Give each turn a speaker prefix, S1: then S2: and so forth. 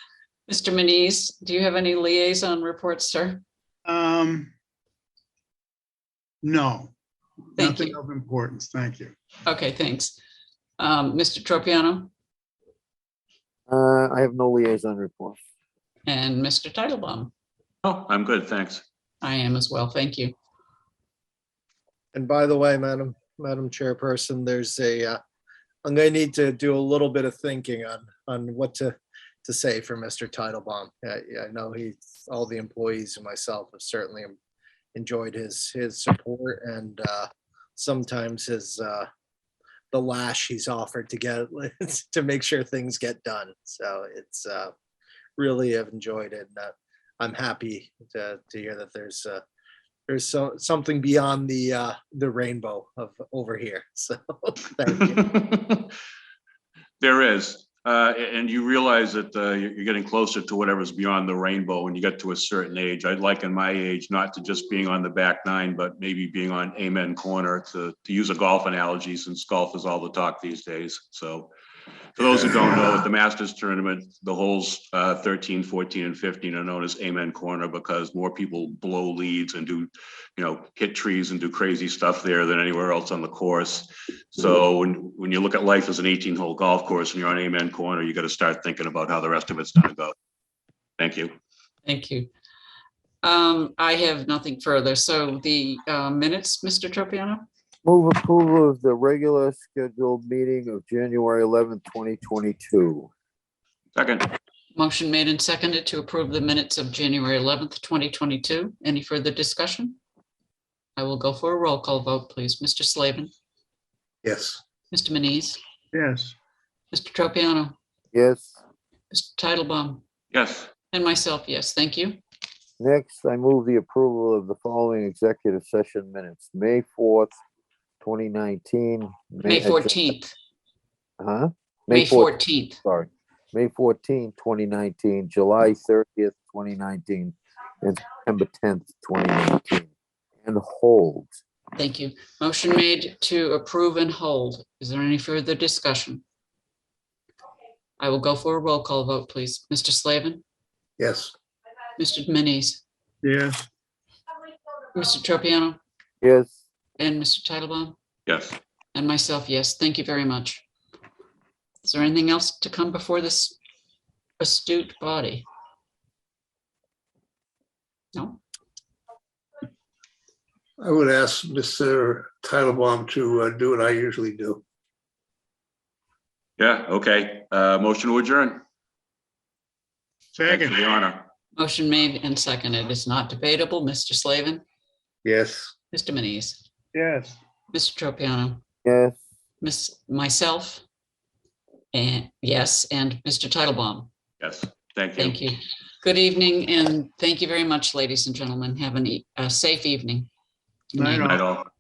S1: Mr. Manise, do you have any liaison reports, sir?
S2: Um. No.
S1: Thank
S2: Nothing
S1: you.
S2: of importance, thank you.
S1: Okay, thanks. Um, Mr. Tropiano
S3: Uh, I have no liaison report.
S1: and Mr. Titlebaum.
S4: Oh, I'm good, thanks.
S1: I am as well. Thank you.
S5: And by the way, Madam, Madam Chairperson, there's a, uh, I'm going to need to do a little bit of thinking on, on what to, to say for Mr. Titlebaum. I, I know he, all the employees and myself have certainly enjoyed his, his support and, uh, sometimes his, uh, the lash he's offered to get, to make sure things get done. So it's, uh, really have enjoyed it. and, uh, I'm happy to, to hear that there's, uh, there's so, something beyond the uh, the rainbow of over here. So thank you.
S4: There is, uh, a- and you realize that, uh, you're, you're getting closer to whatever's beyond the rainbow when you get to a certain age. I'd like in my age not to just being on the back nine, but maybe being on amen corner to, to use a golf analogy since golf is all the talk these days, so. For those who don't know, at the Masters Tournament, the holes, uh, 13, 14, and fifteen are known as amen corner because more people blow leads and do, you know, hit trees and do crazy stuff there than anywhere else on the course. So when, when you look at life as an eighteen hole golf course and you're on amen corner, you gotta start thinking about how the rest of it's gonna go. Thank you.
S1: Thank you. Um, I have nothing further. So the uh, minutes, Mr. Tropiano?
S3: Move approval of the regular scheduled meeting of January eleventh, twenty twenty-two.
S4: Second,
S1: Motion made and seconded to approve the minutes of January eleventh, twenty twenty-two. Any further discussion? I will go for a roll call vote, please. Mr. Slavin,
S5: Yes.
S1: Mr. Manise,
S2: Yes,
S1: Mr. Tropiano,
S3: Yes,
S1: Mr. Titlebaum,
S4: yes,
S1: and myself, yes, thank you.
S3: next, I move the approval of the following executive session minutes, May fourth, twenty nineteen.
S1: May fourteenth,
S3: Huh?
S1: May
S3: 14th.
S1: fourteenth.
S3: sorry, May 14, 2019, July 30th, 2019, and September 10th, 2019, and hold.
S1: Thank you. Motion made to approve and hold. Is there any further discussion? I will go for a roll call vote, please. Mr. Slavin,
S5: Yes.
S1: Mr. Manise,
S2: yes,
S1: Mr. Tropiano,
S3: Yes,
S1: and Mr. Titlebaum.
S4: yes.
S1: And myself, yes. Thank you very much. Is there anything else to come before this astute body? No?
S6: I would ask Mr. Titlebaum to uh, do what I usually do.
S4: Yeah, okay. Uh, motion to adjourn. Thanks for
S2: second,
S4: The honor.
S1: Motion made and seconded. It's not debatable. Mr. Slavin,
S6: Yes.
S1: Mr. Manise,
S2: yes.
S1: Mr. Tropiano,
S3: yes,
S1: Miss, myself, and yes, and Mr. Titlebaum.
S4: Yes, thank you.
S1: Thank you. Good evening, and thank you very much, ladies and gentlemen. Have an e- a safe evening. Good
S2: Night
S1: night.
S2: all.
S4: Night all.